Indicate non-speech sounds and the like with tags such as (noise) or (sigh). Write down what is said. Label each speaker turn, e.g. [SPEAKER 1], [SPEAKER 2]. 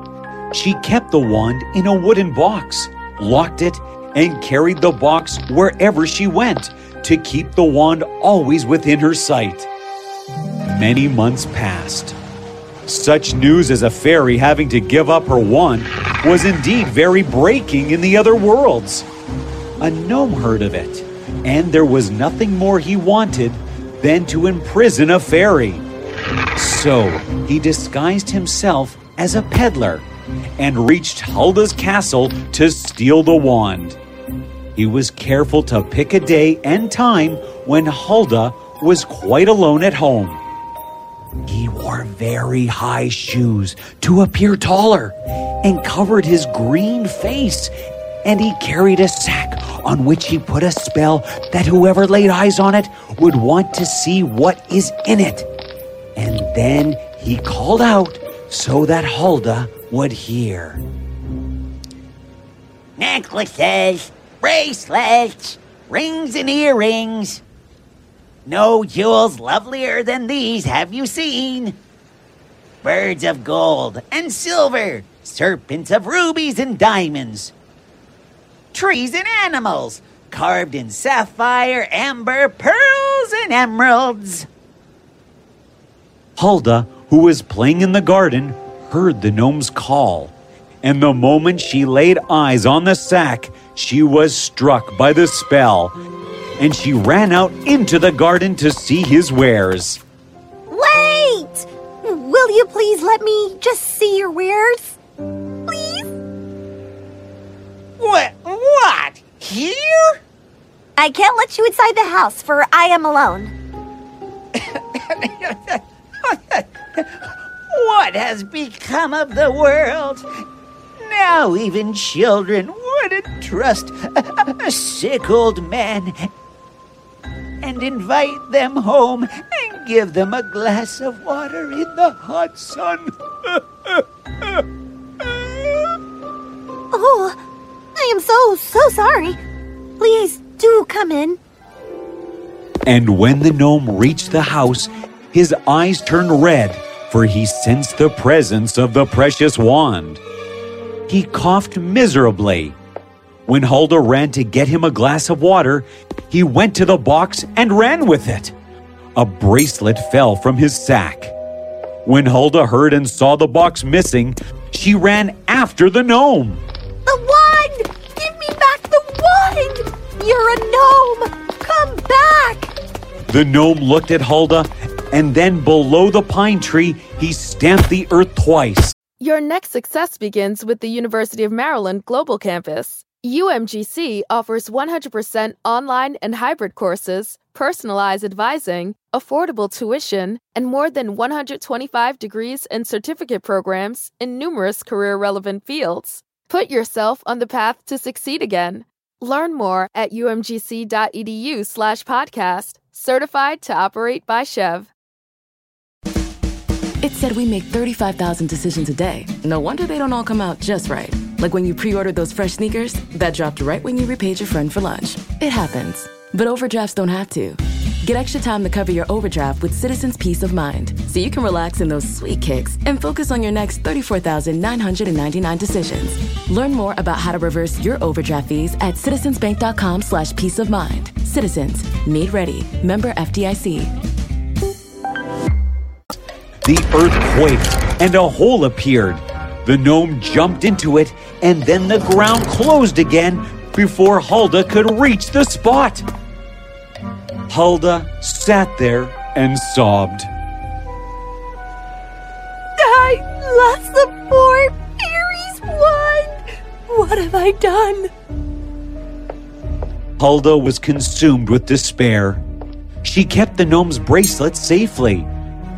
[SPEAKER 1] She kept the wand in a wooden box, locked it, and carried the box wherever she went to keep the wand always within her sight. Many months passed. Such news as a fairy having to give up her wand was indeed very breaking in the other worlds. A gnome heard of it, and there was nothing more he wanted than to imprison a fairy. So he disguised himself as a peddler and reached Hulda's castle to steal the wand. He was careful to pick a day and time when Hulda was quite alone at home. He wore very high shoes to appear taller and covered his green face, and he carried a sack on which he put a spell that whoever laid eyes on it would want to see what is in it. And then he called out so that Hulda would hear.
[SPEAKER 2] Necklaces, bracelets, rings and earrings. No jewels lovelier than these have you seen. Birds of gold and silver, serpents of rubies and diamonds. Trees and animals, carved in sapphire, amber, pearls, and emeralds.
[SPEAKER 1] Hulda, who was playing in the garden, heard the gnome's call. And the moment she laid eyes on the sack, she was struck by the spell. And she ran out into the garden to see his wares.
[SPEAKER 3] Wait! Will you please let me just see your wares? Please?
[SPEAKER 2] What? What? Here?
[SPEAKER 3] I can't let you inside the house, for I am alone. (laughs)
[SPEAKER 2] What has become of the world? Now even children wouldn't trust a, a sick old man and invite them home and give them a glass of water in the hot sun. (laughs)
[SPEAKER 3] Oh, I am so, so sorry. Please do come in.
[SPEAKER 1] And when the gnome reached the house, his eyes turned red, for he sensed the presence of the precious wand. He coughed miserably. When Hulda ran to get him a glass of water, he went to the box and ran with it. A bracelet fell from his sack. When Hulda heard and saw the box missing, she ran after the gnome.
[SPEAKER 3] The wand! Give me back the wand! You're a gnome! Come back!
[SPEAKER 1] The gnome looked at Hulda, and then below the pine tree, he stamped the earth twice.
[SPEAKER 4] Your next success begins with the University of Maryland Global Campus. UMGC offers 100% online and hybrid courses, personalized advising, affordable tuition, and more than 125 degrees and certificate programs in numerous career relevant fields. Put yourself on the path to succeed again. Learn more at umgc.edu slash podcast, certified to operate by SCHEV.
[SPEAKER 5] It said we make 35,000 decisions a day. No wonder they don't all come out just right. Like when you pre ordered those fresh sneakers that dropped right when you repaid your friend for lunch. It happens. But overdrafts don't have to. Get extra time to cover your overdraft with Citizens Peace of Mind so you can relax in those sweet kicks and focus on your next 34,999 decisions. Learn more about how to reverse your overdraft fees at citizensbank.com slash peace of mind. Citizens, made ready. Member FDIC.
[SPEAKER 1] The earth quaked, and a hole appeared. The gnome jumped into it, and then the ground closed again before Hulda could reach the spot. Hulda sat there and sobbed.
[SPEAKER 6] I lost the poor fairy's wand. What have I done?
[SPEAKER 1] Hulda was consumed with despair. She kept the gnome's bracelet safely,